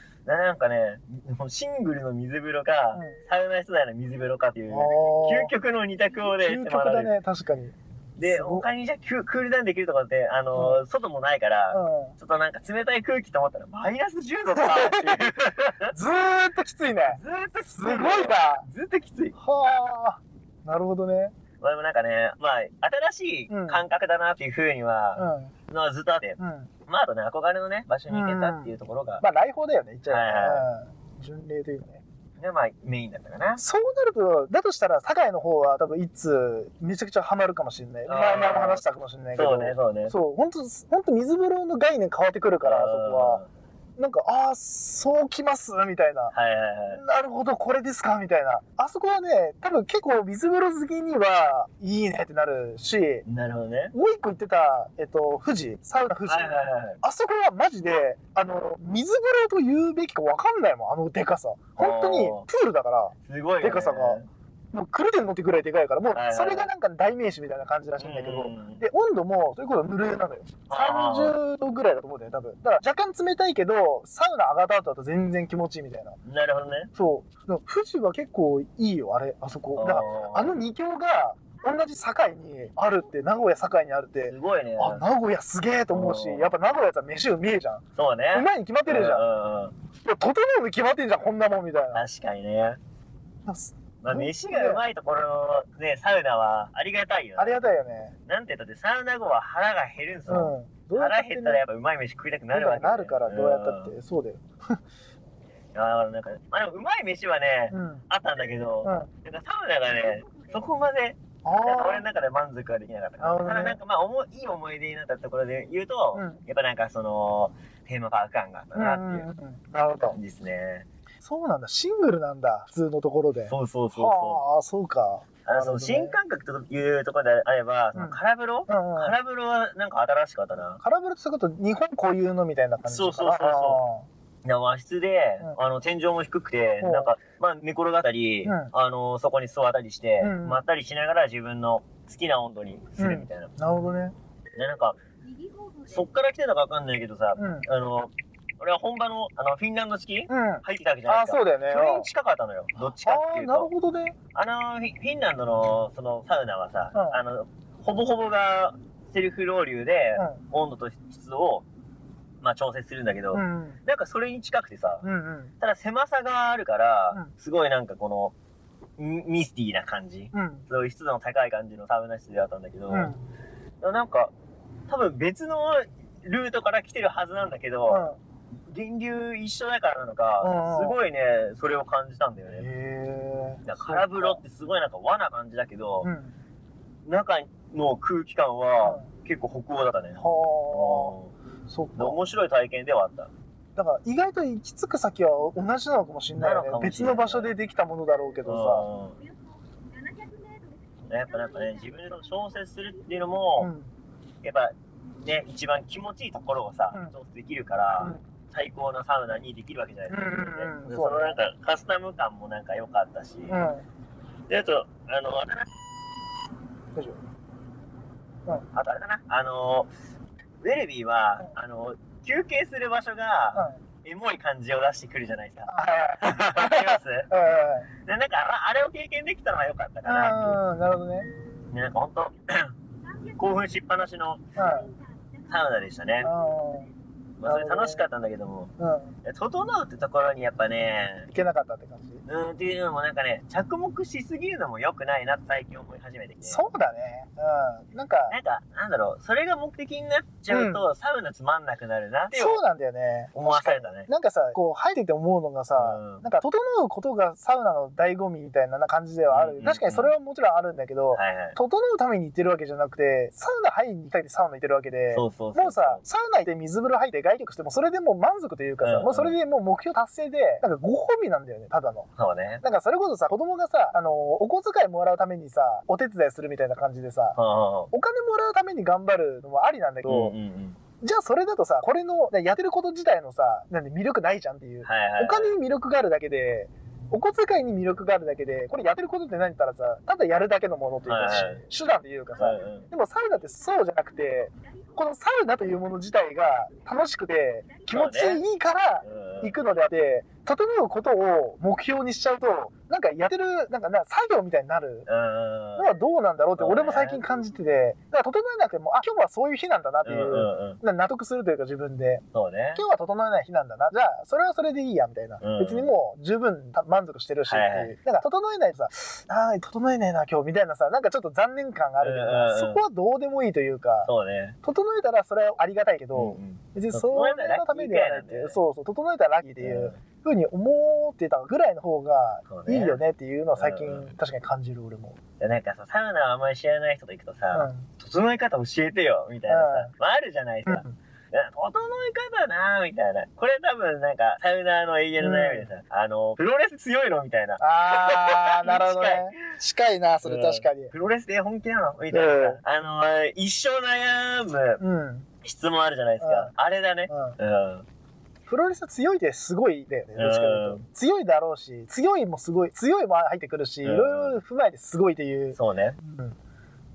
ななんかね、シングルの水風呂か、うんサウナ室内の水風呂かっていう、あー究極の二択をね、究迫極られだる。ね、確かに。で、すごい他にじゃあクークールダウンできるところって、あのー外もないから、うちょっとなんか冷たい空気と思ったら、マイナス10度とかっていう。ん。ずーっときついね。ずーっときつ すごいな。ずーっときつい。はあ。なるほどね。まあでもなんかね、まあ、新しい感覚だなっていうふうには、うのはずっとあって、ん。うん。まああとね、憧れのね、場所に行けたっていうところが、まあ、来訪だよね、言っちゃえばはいうん巡礼というかね。ねまあメインだったかな。そうなると、だとしたら、堺の方は多分、いつ、めちゃくちゃハマるかもしれない。あー前々も話したかもしれないけど。そうね、そうね。そう、本当本当水風呂の概念変わってくるから、そこは。あなんか、ああ、そうきますみたいな。ー。はいはいはい。なるほど、これですかみたいな。あそこはね、多分結構水風呂好きには、いいねってなるし、なるほどね。もう一個言ってた、えっと、富士、サウナ富士。はいはいはいはい。あそこはマジで、あの、水風呂と言うべきかわかんないもん、あのでかさ。本当にあー、プールだから、すごいよ、ね。でかさがもう来るで乗ってくらいでかいから、もうはいはいそれがなんか代名詞みたいな感じらしいんだけうど、んで、温度も、それこそぬるいなのよ。あー30度ぐらいだと思うんだよね、多分。だから若干冷たいけど、サウナ上がった後だと全然気持ちいいみたいな。なるほどね。そう。だから富士は結構いいよ、あれ、あそこ。だから、あのー二強が、同じ堺にあるって、名古屋堺にあるって、すごいね。あ、名古屋すげえと思うし、うんやっぱ名古屋さ、飯うめえじゃん。そうね。うまいに決まってるじゃん。うんうんうんいや、整うに決まってんじゃん、こんなもんみたいな。確かにね。まあ、本当だよ飯がうまいところのね、サウナはありがたいよ、ね。ありがたいよね。なんて言ったって、サウナ後は腹が減るんすうよ。ん。どうやった腹って、ね減ったらやっぱうまい飯食いたくなるわけ、ね、なるから、どうやったって。そうだよ。うん。あーなんか、まあでもうまい飯はね、うん。あったんだけど、うん。あなんかサウナがね、そこまで、なんか俺のあ中で満足はできなかったから。なるほどねただなんかまあおも、いい思い出になったところで言うと、うんやっぱなんかその、テーマパーク感があったなー。ってうんいううんうん。なるほど感。じですね。そうなんだ。シングルなんだ。普通のところで。そうそうそうそう。はあ、そうか。あなのるそほどの新ね感覚というところであれば、その空風呂、うんうん。空風呂はなんか新しかったな。カラブルってこと、日本固有のみたいな感じかな。そうそうそうそうな和室で、うあの天井も低くて、うんなんか、まあ、寝転がったり、うんあのそこに座ったりして、うんまったりしながら自分の好きな温度にするみたいな、あーなるほどね。でなんかそっから来てたかわかんないけどさ、うん。あの俺は本場のあのフィンランド式うん。入ってたわけじゃなあいあ、ですかそうだよね。それに近かったのよどっちかってああいー、うなるとほどね。あのフィフィンランドのそのサウナはさ、うんあのほぼほぼがセルフロウリュで温度と湿度を、まあ、調節するんだけど、うん。うん。なんかそれに近くてさ、うんうん。ただ狭さがあるから、うんすごいなんかこの、ミミスティーな感じ。うん。そういう湿度の高い感じのサウナ室であったんだけど、うん。なんか、多分別のルートから来てるはずなんだけど、う源流一緒だからなのか、うすんごいね、それを感じたんだよん。ね。へえ。だから空風呂ってすごいなんか和な感じだけどう、ん。中の空気感は結構北欧だったね。はうあ、そっんでか。面白い体験ではあった。だから意外と行き着く先は同じなのかもしれないよねなのかもし別れなのい場所でできたものだろうけどうんやっぱなんかね、自分でその調節するっていうのさ。も、うん。やっぱね、一番気持ちいいところをさ、うん調節できるから、うん最高のサウナにできるわけじゃないですか、うんうんうんでそそうだのねなんかカスタム感もなんか良かったし、うん。大で、あと、あの、あれ丈夫。あとあれかな、あの、ウェルビーは、あの、休憩する場所が、エモい感じを出してくるじゃないですか。はわかりますでいはいはいなんか、ああれを経験できたのは良かったかなっはい。うん。なるほどね。ていう。ねなんか本当 興奮しっぱなしのサウナでしたね。うまあ、それ楽しかったんだけども、ん。うん。うん。整うってところにやっぱね行、けなかったって感じ。うーんっていうのもなんかね、着目しすぎるのも良くないなって最近思い始めてきて。そうだね。うん。なんか、なんか、なんだろう、それが目的になっちゃうと、サウナつまんなくなるなってそうなんだよね。思わされたね。なんかさ、こう入ってて思うのがさ、うんなんか整うことがサウナの醍醐味みたいな感じではあうる。んうんうん確かにそれはもちろんあるんだけど、はいはい。整うために行ってるわけじゃなくて、サウナ入りに行きたいってサウナ行ってるわけで、そうそうそう。もうさ、サウナ行って水風呂入って外力しても、それでもう満足というかさ、うんうんもうそれでもう目標達成で、なんかご褒美なんだよね、ただの。そうね。なんかそれこそさ、子供がさ、あの、お小遣いもらうためにさ、お手伝いするみたいな感じでさ、うんお金もらうために頑張るのもありなんだけうんうんど、うんうんじゃあそれだとさ、これの、やってること自体のさ、なんで魅力ないじゃんっていう。はいはいはい。お金に魅力があるだけで、お小遣いに魅力があるだけで、これやってることって何って言ったらさ、ただやるだけのものというか、はいはい手段というかさ、うんうんでもサウナってそうじゃなくて、このサウナというもの自体が楽しくて気持ちいいからうんうん行くのであって、整うことを目標にしちゃうと、なんかやってる、なんかな作業みたいになる。うんのはどうなんだろうってそうね俺も最近感じてて、だから整えなくても、あ、今日はそういう日なんだなってういんうう、んうん。な納得するというか自分で、そうね。今日は整えない日なんだな。じゃあ、それはそれでいいや、みたいな。うん別にもう十分た満足してるしっていう。はいはなんか整えないとさ、あー整えないな、今日、みたいなさ、なんかちょっと残念感があるけどさ、うんうんうんそこはどうでもいいというか、そうね。整えたらそれはありがたいけうんど、うん別にそれのためではない整えたらラッキーみたいなってんだよねそうそう、整えたらラッキーっていうふうに思ってたぐらいの方がそういいねよねっていうのは最近うん確かに感じる俺も。でなんかさ、サウナあんまり知らない人と行くとうん。さ、整え方教えてよ、みたいなさ、まああるじゃないですか。うんな整え方なみたいな。これ多分なんか、サウナーの永遠の悩みでさ、あの、プロレス強いのみたいな。あー、なるほどね。近いな、それ確かに。プロレスで本気なのみたいなさ、うんあの、一生悩むうん。うん。質問あるじゃないですか。あれだね。うん。プロレスは強いってすごいだよね、どっちかといううと。強いだろうし、強いもすごい、強いも入ってくるし、いうんろいろ踏まえてすごいっていうそうね。うん